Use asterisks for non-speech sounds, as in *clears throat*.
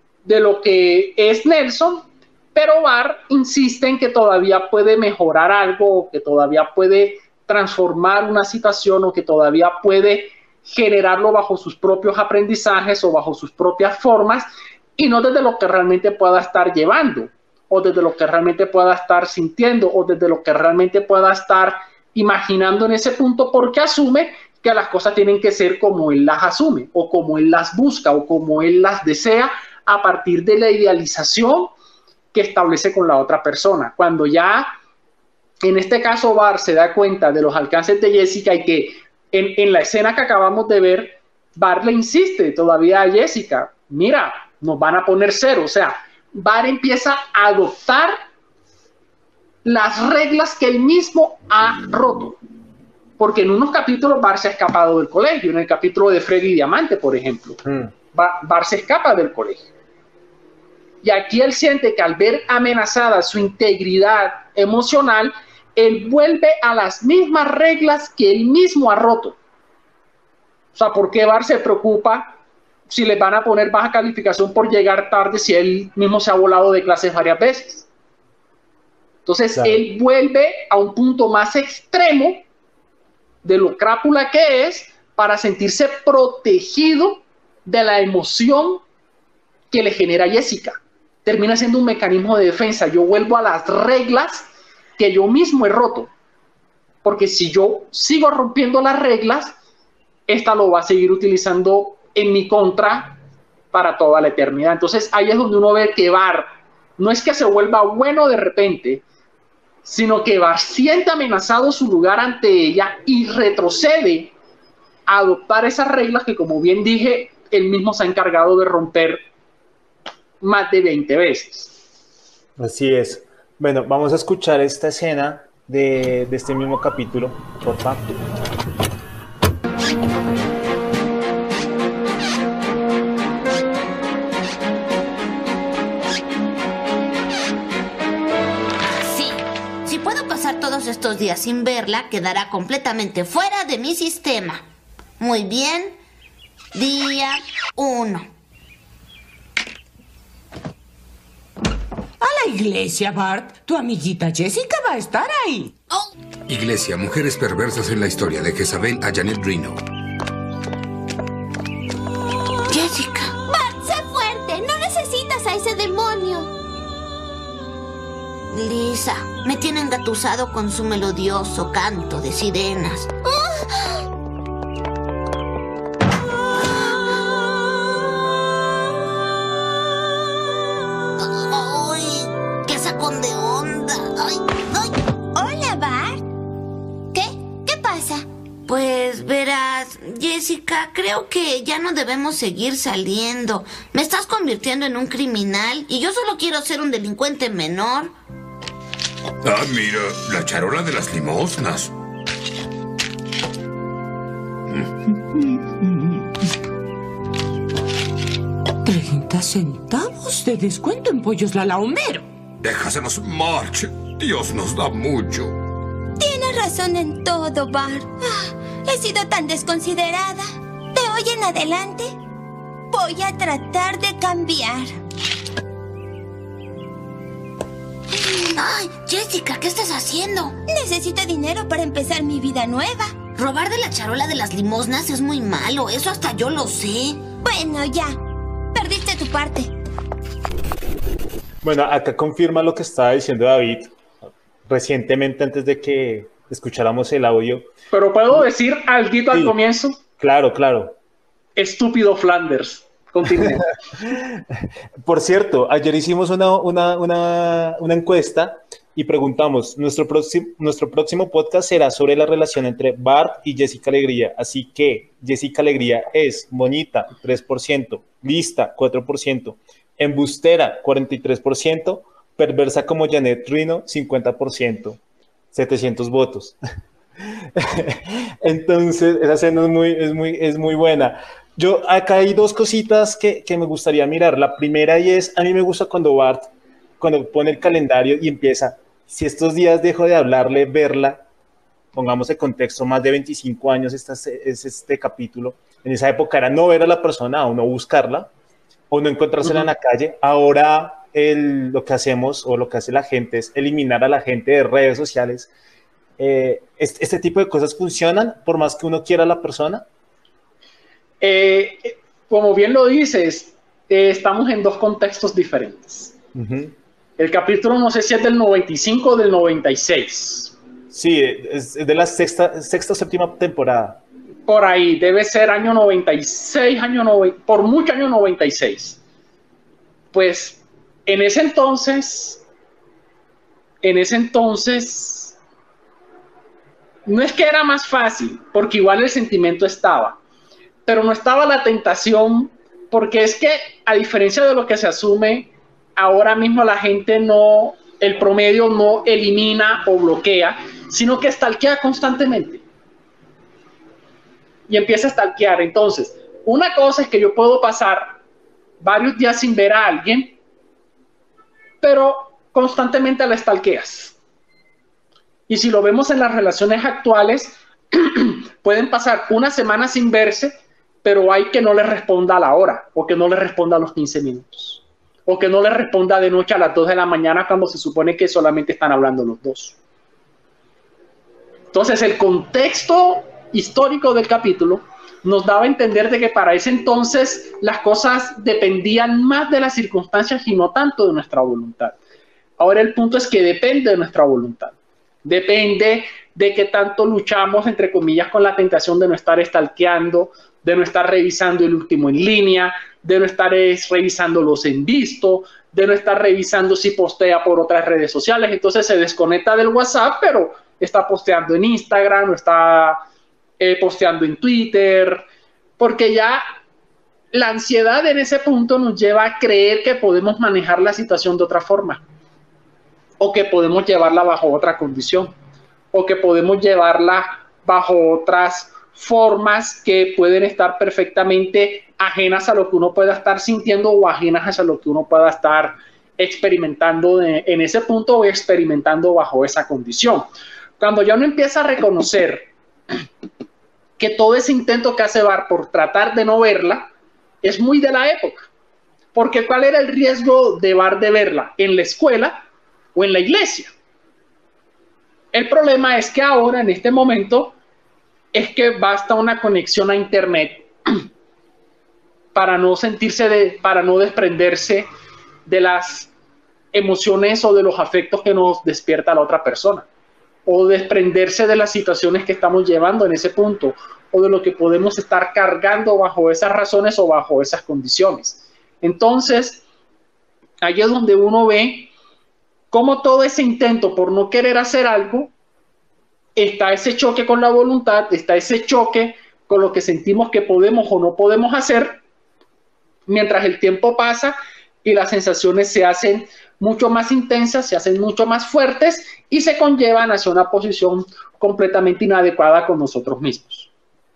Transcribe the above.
de lo que es Nelson, pero Bar insiste en que todavía puede mejorar algo, que todavía puede transformar una situación o que todavía puede generarlo bajo sus propios aprendizajes o bajo sus propias formas y no desde lo que realmente pueda estar llevando o desde lo que realmente pueda estar sintiendo o desde lo que realmente pueda estar imaginando en ese punto porque asume que las cosas tienen que ser como él las asume o como él las busca o como él las desea a partir de la idealización que establece con la otra persona. Cuando ya en este caso Bar se da cuenta de los alcances de Jessica y que en, en la escena que acabamos de ver, Bar le insiste todavía a Jessica, mira, nos van a poner cero, o sea, Bar empieza a adoptar las reglas que él mismo ha roto. Porque en unos capítulos Bar se ha escapado del colegio, en el capítulo de Freddy Diamante, por ejemplo. Mm. Bar, se escapa del colegio. Y aquí él siente que al ver amenazada su integridad emocional, él vuelve a las mismas reglas que él mismo ha roto. O sea, ¿por qué Bar se preocupa si le van a poner baja calificación por llegar tarde si él mismo se ha volado de clases varias veces. Entonces, él vuelve a un punto más extremo de lo crápula que es para sentirse protegido de la emoción que le genera Jessica. Termina siendo un mecanismo de defensa. Yo vuelvo a las reglas que yo mismo he roto. Porque si yo sigo rompiendo las reglas, esta lo va a seguir utilizando en mi contra para toda la eternidad. Entonces ahí es donde uno ve que Bar no es que se vuelva bueno de repente, sino que Bar siente amenazado su lugar ante ella y retrocede a adoptar esas reglas que, como bien dije, él mismo se ha encargado de romper más de 20 veces. Así es. Bueno, vamos a escuchar esta escena de, de este mismo capítulo, por favor. Días sin verla, quedará completamente fuera de mi sistema. Muy bien. Día 1. la iglesia, Bart. Tu amiguita Jessica va a estar ahí. Iglesia, mujeres perversas en la historia de Jezabel a Janet Reno. Lisa, me tiene engatusado con su melodioso canto de sirenas. ¡Ay! ¡Qué sacón de onda! ¡Ay! ¡Ay! Hola, Bart. ¿Qué? ¿Qué pasa? Pues verás, Jessica, creo que ya no debemos seguir saliendo. Me estás convirtiendo en un criminal y yo solo quiero ser un delincuente menor. Ah, mira, la charola de las limosnas. 30 centavos de descuento en pollos Lala Homero. Déjaselos, March. Dios nos da mucho. Tienes razón en todo, Bart. Ah, he sido tan desconsiderada. De hoy en adelante, voy a tratar de cambiar. Ay, Jessica, ¿qué estás haciendo? Necesito dinero para empezar mi vida nueva. Robar de la charola de las limosnas es muy malo, eso hasta yo lo sé. Bueno, ya. Perdiste tu parte. Bueno, acá confirma lo que estaba diciendo David recientemente antes de que escucháramos el audio. Pero puedo decir algo al comienzo. Claro, claro. Estúpido Flanders. Continúe. *laughs* Por cierto, ayer hicimos una, una, una, encuesta y preguntamos, nuestro, próximo, nuestro próximo podcast será sobre la relación entre Bart y Jessica Alegría. Así que Jessica Alegría es bonita, 3%, lista, 4%, embustera, 43%, perversa como Janet Rino, 50%, 700 votos. *laughs* Entonces, esa escena es muy, es muy, es muy buena. Yo, acá hay dos cositas que, que me gustaría mirar. La primera y es, a mí me gusta cuando Bart, cuando pone el calendario y empieza, si estos días dejo de hablarle, verla, pongamos el contexto, más de 25 años esta, es este capítulo, en esa época era no ver a la persona o no buscarla, o no encontrársela en la calle, ahora el, lo que hacemos o lo que hace la gente es eliminar a la gente de redes sociales. Eh, este, este, tipo de cosas funcionan por más que uno quiera a la persona. Eh, como bien lo dices, eh, estamos en dos contextos diferentes. El capítulo no sé si es del 95 o del 96. Sí, es de la sexta, sexta o séptima temporada. Por ahí, debe ser año 96, año 90, por mucho año 96. Pues en ese entonces, en ese entonces, no es que era más fácil, porque igual el sentimiento estaba, pero no estaba la tentación, porque es que a diferencia de lo que se asume, ahora mismo la gente no, el promedio no elimina o bloquea, sino que stalkea constantemente. Y empieza a stalkear. Entonces, una cosa es que yo puedo pasar varios días sin ver a alguien, pero constantemente la stalkeas. Y si lo vemos en las relaciones actuales, *clears throat* pueden pasar una semana sin verse, pero hay que no le responda a la hora o que no le responda a los 15 minutos o que no le responda de noche a las 2 de la mañana cuando se supone que solamente están hablando los dos. Entonces, el contexto histórico del capítulo nos daba a entender de que para ese entonces las cosas dependían más de las circunstancias y no tanto de nuestra voluntad. Ahora el punto es que depende de nuestra voluntad. Depende de que tanto luchamos, entre comillas, con la tentación de no estar estalqueando, de no estar revisando el último en línea, de no estar revisando los en visto, de no estar revisando si postea por otras redes sociales. Entonces se desconecta del WhatsApp, pero está posteando en Instagram está eh, posteando en Twitter, porque ya la ansiedad en ese punto nos lleva a creer que podemos manejar la situación de otra forma, o que podemos llevarla bajo otra condición, o que podemos llevarla bajo otras formas que pueden estar perfectamente ajenas a lo que uno pueda estar sintiendo o ajenas a lo que uno pueda estar experimentando en ese punto o experimentando bajo esa condición. Cuando ya uno empieza a reconocer *clears throat* que todo ese intento que hace Bar por tratar de no verla es muy de la época. Porque ¿cuál era el riesgo de Bar de verla? ¿En la escuela o en la iglesia? El problema es que ahora, en este momento, es que basta una conexión a Internet *clears throat* para no sentirse de, para no desprenderse de las emociones o de los afectos que nos despierta la otra persona, o desprenderse de las situaciones que estamos llevando en ese punto, o de lo que podemos estar cargando bajo esas razones o bajo esas condiciones. Entonces, ahí es donde uno ve cómo todo ese intento por no querer hacer algo, está ese choque con la voluntad, está ese choque con lo que sentimos que podemos o no podemos hacer, mientras el tiempo pasa y las sensaciones se hacen mucho más intensas, se hacen mucho más fuertes y se conllevan hacia una posición completamente inadecuada con nosotros mismos.